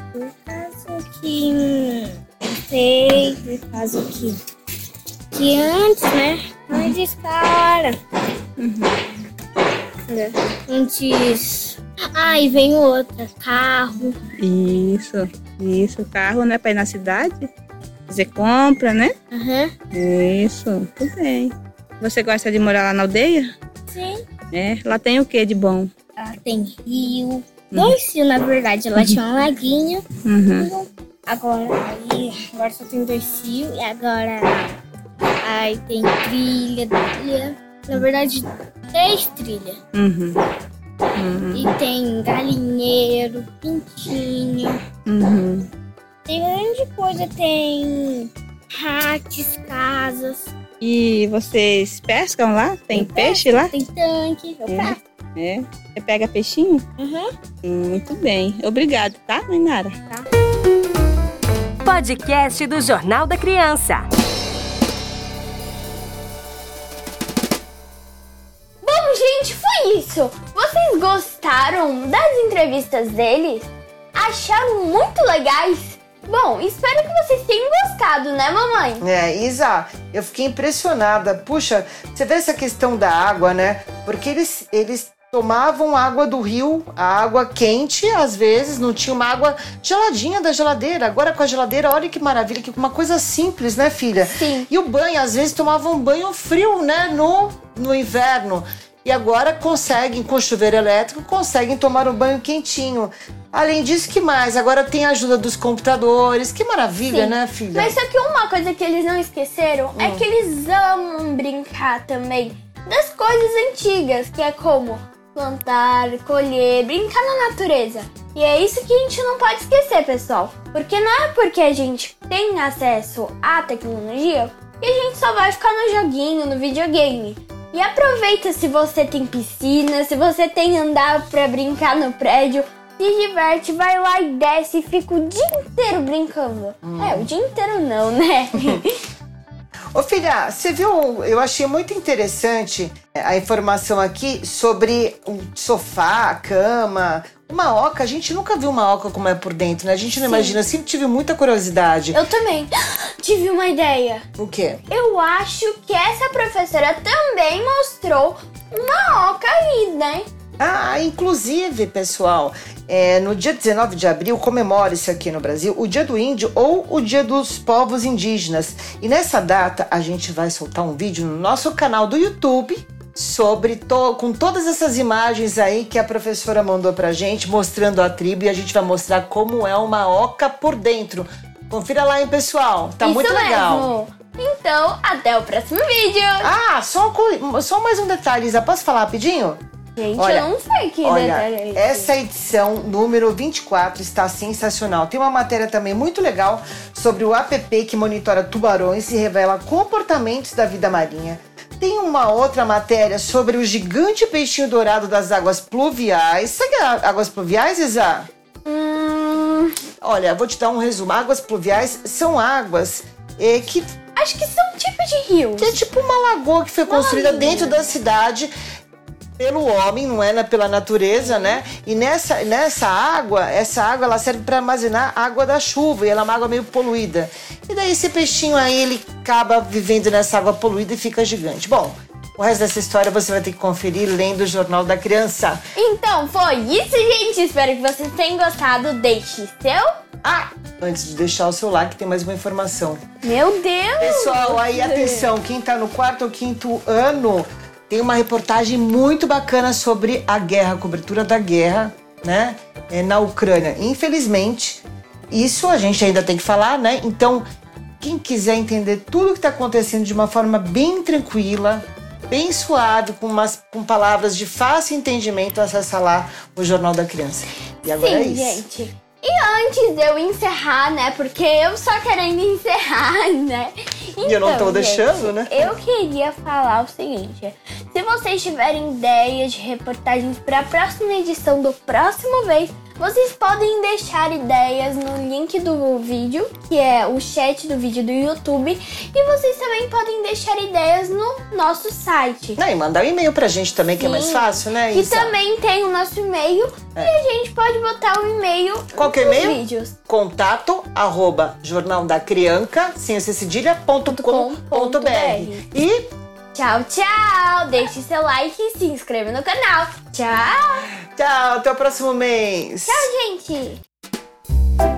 Por causa que. hum, Não um sei, por causa que. Que antes, né? Antes da hora. Antes. Ah, e vem outra. Carro. Isso, isso. Carro, né? Pra ir na cidade? Você compra, né? Aham. Isso, muito bem. Você gosta de morar lá na aldeia? Sim. É, lá tem o que de bom? Ela Ah, tem rio. Dois rios, na verdade. Ela tinha um laguinho. Uhum. Agora, aí, agora só tem dois rios. E agora. Aí tem trilha, trilha. Na verdade, três trilhas. Uhum. E tem galinheiro, pintinho. Uhum. Tem um monte de coisa. Tem rates, casas. E vocês pescam lá? Tem Eu peixe lá? Tem tanque. Eu Uhum. faço. É. Você pega peixinho? Uhum. Hum, Muito bem. Obrigado, tá, Minara? Podcast do Jornal da Criança. Bom, gente, foi isso. Vocês gostaram das entrevistas deles? Acharam muito legais? Bom, espero que vocês tenham gostado, né, mamãe? É, Isa, eu fiquei impressionada. Puxa, você vê essa questão da água, né? Porque eles, eles tomavam água do rio, a água quente, às vezes, não tinha uma água geladinha da geladeira. Agora com a geladeira, olha que maravilha, que uma coisa simples, né, filha? Sim. E o banho, às vezes tomavam um banho frio, né, no, no inverno. E agora conseguem, com chuveiro elétrico, conseguem tomar um banho quentinho. Além disso, que mais? Agora tem a ajuda dos computadores. Que maravilha, Sim. né, filha? Mas só que uma coisa que eles não esqueceram é que eles amam brincar também das coisas antigas, que é como plantar, colher, brincar na natureza. E é isso que a gente não pode esquecer, pessoal. Porque não é porque a gente tem acesso à tecnologia que a gente só vai ficar no joguinho, no videogame. E aproveita se você tem piscina, se você tem andar pra brincar no prédio. Se diverte, vai lá e desce e fica o dia inteiro brincando. Hum. É, o dia inteiro não, né? Ô filha, você viu? um, Eu achei muito interessante é, a informação aqui sobre um sofá, cama, uma oca. A gente nunca viu uma oca como é por dentro, né? A gente não imagina. Eu sempre tive muita curiosidade. Eu também tive uma ideia. O quê? Eu acho que essa professora também mostrou uma oca aí, né? Ah, inclusive, pessoal, é, no dia 19 de abril comemora-se aqui no Brasil o Dia do Índio ou o Dia dos Povos Indígenas. E nessa data a gente vai soltar um vídeo no nosso canal do YouTube sobre to- com todas essas imagens aí que a professora mandou pra gente, mostrando a tribo e a gente vai mostrar como é uma oca por dentro. Confira lá, hein, pessoal? Tá Isso muito mesmo. legal. Então, até o próximo vídeo. Ah, só, co- só mais um detalhe, Isa. Posso falar rapidinho? Gente, olha, eu não sei que Olha, detalhe é esse. essa edição número 24 está sensacional. Tem uma matéria também muito legal sobre o app que monitora tubarões e revela comportamentos da vida marinha. Tem uma outra matéria sobre o gigante peixinho dourado das águas pluviais. Sabe a- águas pluviais, Isa? Hum, Olha, vou te dar um resumo. Águas pluviais são águas eh, que acho que são tipos de rios. que é tipo uma lagoa que foi construída dentro da cidade pelo homem, não é né, pela natureza, né? E nessa, nessa água, essa água ela serve para armazenar a água da chuva e ela é uma água meio poluída. E daí esse peixinho aí ele acaba vivendo nessa água poluída e fica gigante. Bom, o resto dessa história você vai ter que conferir lendo o Jornal da Criança. Então, foi isso, gente. Espero que vocês tenham gostado. Deixe seu... Ah, antes de deixar o seu like tem mais uma informação. Meu Deus! Pessoal, aí atenção, quem tá no quarto ou quinto ano tem uma reportagem muito bacana sobre a guerra, a cobertura da guerra, né? é, na Ucrânia. Infelizmente, isso a gente ainda tem que falar, né? Então, quem quiser entender tudo o que tá acontecendo de uma forma bem tranquila, bem suave, com, umas, com palavras de fácil entendimento, acessa lá o Jornal da Criança. E agora Sim, é isso. gente. E antes de eu encerrar, né? Porque eu só querendo encerrar, né? E eu não tô deixando, né? Eu queria falar o seguinte: se vocês tiverem ideias de reportagens para a próxima edição do próximo mês, vocês podem deixar ideias no link do vídeo, que é o chat do vídeo do YouTube, e vocês também podem deixar ideias no nosso site. Não, e mandar um e-mail pra gente também, que é mais Sim. fácil, né? Que Isa? também tem o nosso e-mail e a gente pode botar o e-mail Qual que é o nos e-mail? vídeos. contato arroba jornal da crianca sem essa cedilha, ponto com, ponto BR. e Tchau, tchau! Deixe seu like e se inscreva no canal. Tchau, tchau até o próximo mês gente!